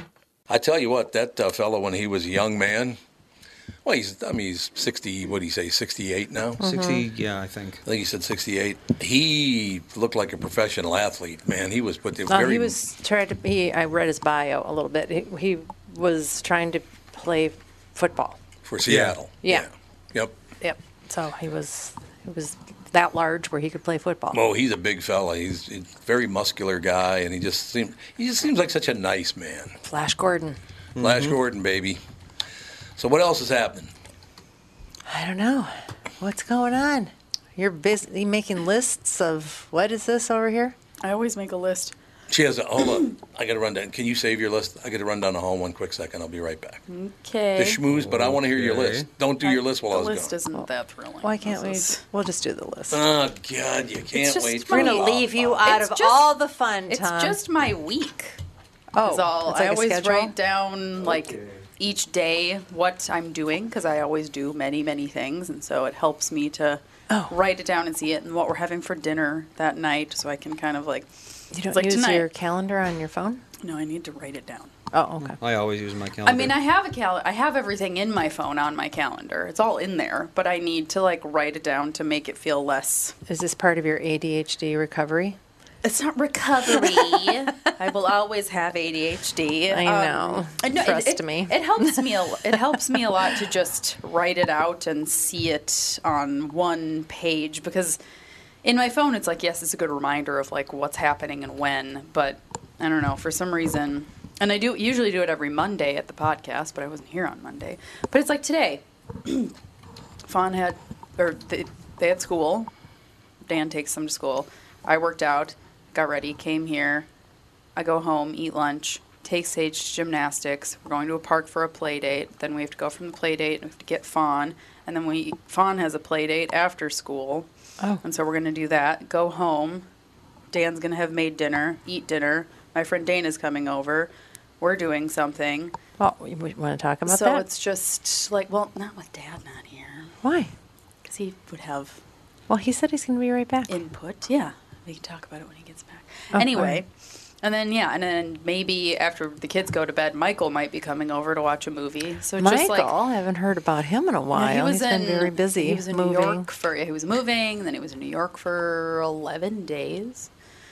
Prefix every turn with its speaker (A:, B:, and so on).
A: I tell you what, that uh, fellow when he was a young man, well, he's I mean he's sixty. What do you say, sixty-eight now?
B: 60, Mm-hmm. yeah, I think.
A: I think he said sixty-eight. He looked like a professional athlete, man. He was put there
C: Uh,
A: very.
C: he was trying to. He I read his bio a little bit. He, he was trying to play football.
A: for Seattle.
C: Yeah.
A: Yep.
C: Yep. So he was. He was that large where he could play football.
A: Oh, he's a big fella. He's a very muscular guy, and he just seemed he just seems like such a nice man.
C: Flash Gordon.
B: Mm-hmm.
A: Flash Gordon, baby. So what else is happening?
C: I don't know. What's going on? You're busy making lists of what is this over here?
D: I always make a list.
A: She has a hold on. I got to run down. Can you save your list? I got to run down the hall one quick second. I'll be right back.
D: Okay.
A: The schmooze, but I want to hear your list. Don't do your list while I was
D: the
A: gone.
D: list isn't that thrilling.
C: Why can't we?
D: This is-
C: We'll just do the list.
A: Oh God, you can't
C: just
A: wait.
C: We're gonna
A: till-
C: leave you out
D: It's
C: of
D: just-
C: all the fun.
D: It's
C: Tom.
D: just my week.
C: oh,
D: is all.
C: it's like
D: I
C: a
D: always
C: schedule?
D: write down like each day what I'm doing because I always do many many things, and so it helps me to
C: Oh.
D: write it down and see it and what we're having for dinner that night, so I can kind of like.
C: You don't
D: it's like
C: use
D: tonight.
C: your calendar on your phone?
D: No, I need to write it down.
C: Oh, okay.
B: I always use my
D: I
B: calendar.
D: mean, I have a cal. I have everything in my phone on my calendar. It's all in there, but I need to like write it down to make it feel less.
C: Is this part of your ADHD recovery?
D: It's not recovery. I will always have ADHD.
C: I know.
D: um, and Uh, no, it-
C: Trust
D: it,
C: me.
D: It helps me. A, it helps me a lot to just write it out and see it on one page because in my phone it's like yes, it's a good reminder of like what's happening and when. But I don't know for some reason, and I do usually do it every Monday at the podcast, but I wasn't here on Monday. But it's like today, Fawn had or they, they had school. Dan takes them to school. I worked out, got ready, came here. I go home, eat lunch, take Sage to gymnastics. We're going to a park for a play date. Then we have to go from the play date and we have to get Fawn. And then we Fawn has a play date after school.
C: Oh.
D: And so we're going to do that. Go home. Dan's going to have made dinner, eat dinner. My friend Dana's coming over. We're doing something.
C: Well, we want to talk about
D: so
C: that.
D: it's just like, well, not with dad not here
C: Why?
D: because he would have
C: Well, he said he's going to be right back.
D: input. Yeah, we can talk about it when he gets back.
C: Oh,
D: anyway, and then yeah, and then maybe after the kids go to bed, Michael might be coming over to watch a movie. So
C: Michael,
D: just like
C: I haven't heard about him in a
D: you know,
C: while. has been very busy.
D: He was in
C: moving.
D: New York for he was moving, then he was in New York for eleven days